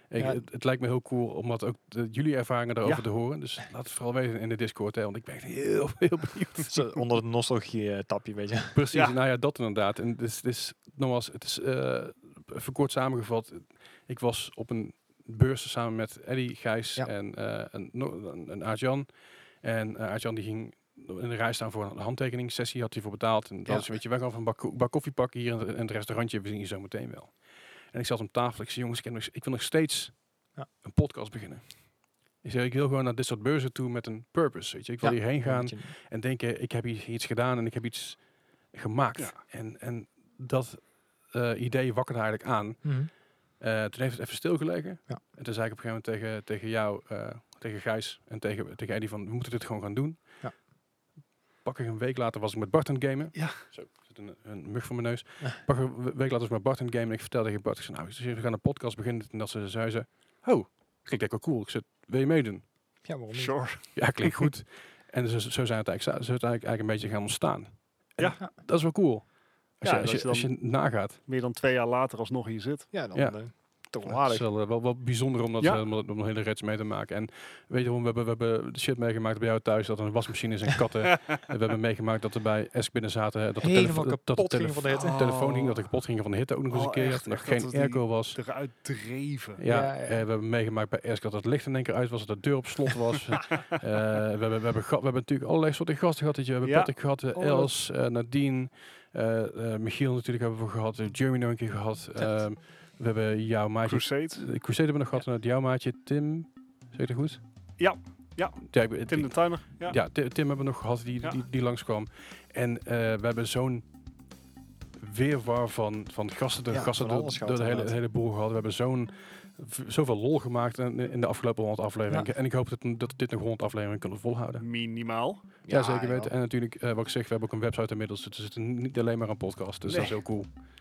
Ik, Ja. het, het lijkt me heel cool om dat ook de- jullie ervaringen daarover Ja. te horen. Dus laat het vooral weten in de Discord, hè, want ik ben echt heel, heel benieuwd. Zo Eh, onder het nostalgie-tapje, weet je. Precies, Ja. nou ja, dat inderdaad. En dus, dus nogmaals, het is eh even kort samengevat. Ik was op een beurs samen met Eddy, Gijs Ja. en, eh en, no- en- en Arjan. En eh, Arjan die ging in de rij staan voor een handtekeningssessie, had hij voor betaald. En dat Ja. is een beetje weg af een bak, ko- bak koffie pakken hier in het- in het restaurantje, we zien je zo meteen wel. En ik zat om tafel, ik zei jongens, ik, heb nog, ik wil nog steeds Ja. een podcast beginnen. Ik zei, ik wil gewoon naar dit soort beurzen toe met een purpose, weet je. Ik wil Ja. hierheen gaan Ja, en denken, ik heb hier iets gedaan en ik heb iets gemaakt. Ja. En, en dat eh, idee wakkerde eigenlijk aan. Mhm. Eh, toen heeft het even stilgelegen. Ja. En toen zei ik op een gegeven moment tegen, tegen jou, eh, tegen Gijs en tegen, tegen Eddie van, we moeten dit gewoon gaan doen. Ja. Pakweg een week later was ik met Bart aan het gamen. Ja. Zo, er zit een, een mug voor mijn neus. Ja. Pakweg een we- week later was ik met Bart aan het gamen en ik vertelde tegen Bart, ik zei, nou, ik zeg, we gaan een podcast beginnen. En dat ze zei ze, oh, klinkt echt wel cool. Ik zei, wil je meedoen? Ja, waarom niet? Sure. Ja, klinkt goed. En zo, zo zijn het eigenlijk, zo is het eigenlijk, eigenlijk een beetje gaan ontstaan. En Ja. Dat is wel cool. Als, Ja, je, als, dat je, je als je nagaat. Meer dan twee jaar later alsnog hier zit. Ja, dan Ja. eh, toch wel Het is aardig. wel, eh, wel, wel bijzonder om, dat, Ja. eh, om, dat- om een hele reds mee te maken. En weet je, we hebben, we hebben de shit meegemaakt bij jou thuis. Dat er een wasmachine is en katten. en eh, we hebben meegemaakt dat er bij Esk binnen zaten. eh, Dat de, Helemaal telefo- dat- dat de kapot gingen van de hitte. telefo- telefoon ging, dat de kapot ging van de hitte ook nog eens Oh, een keer. echt, dat er echt, dat geen was die- airco was. Eruit dreven. Ja, Ja, ja. eh, we hebben meegemaakt bij Esk dat het licht in één keer uit was, dat de deur op slot was. Eh, we, hebben, we, hebben ga- we hebben natuurlijk allerlei soorten gasten gehad. weet je. We hebben Ja. Patrick gehad, eh, Oh. Els, eh, Nadine, eh, eh, Michiel natuurlijk hebben we gehad, eh, Jeremy nog een keer gehad. Ja. Ehm, we hebben jouw maatje, Crusade. de Crusade hebben we nog gehad, en jouw maatje Tim, zeg ik dat goed? Ja, ja. Ja, ik- Tim de Tuiner. Ja. ja, Ti- Tim hebben we nog gehad die, Ja. die, die langskwam. En eh, we hebben zo'n weerwar van, van gasten, de Ja, gasten van door, alles door de gehad, hele, inderdaad. hele boel gehad. We hebben zo'n, v- zoveel lol gemaakt in, in de afgelopen 100 afleveringen. En ik hoop dat, dat we dit nog 100 afleveringen kunnen volhouden. Minimaal. Ja, zeker weten. En natuurlijk, eh, wat ik zeg, we hebben ook een website inmiddels. Dus er zitten niet alleen maar een podcast. Dus Nee. dat is heel cool.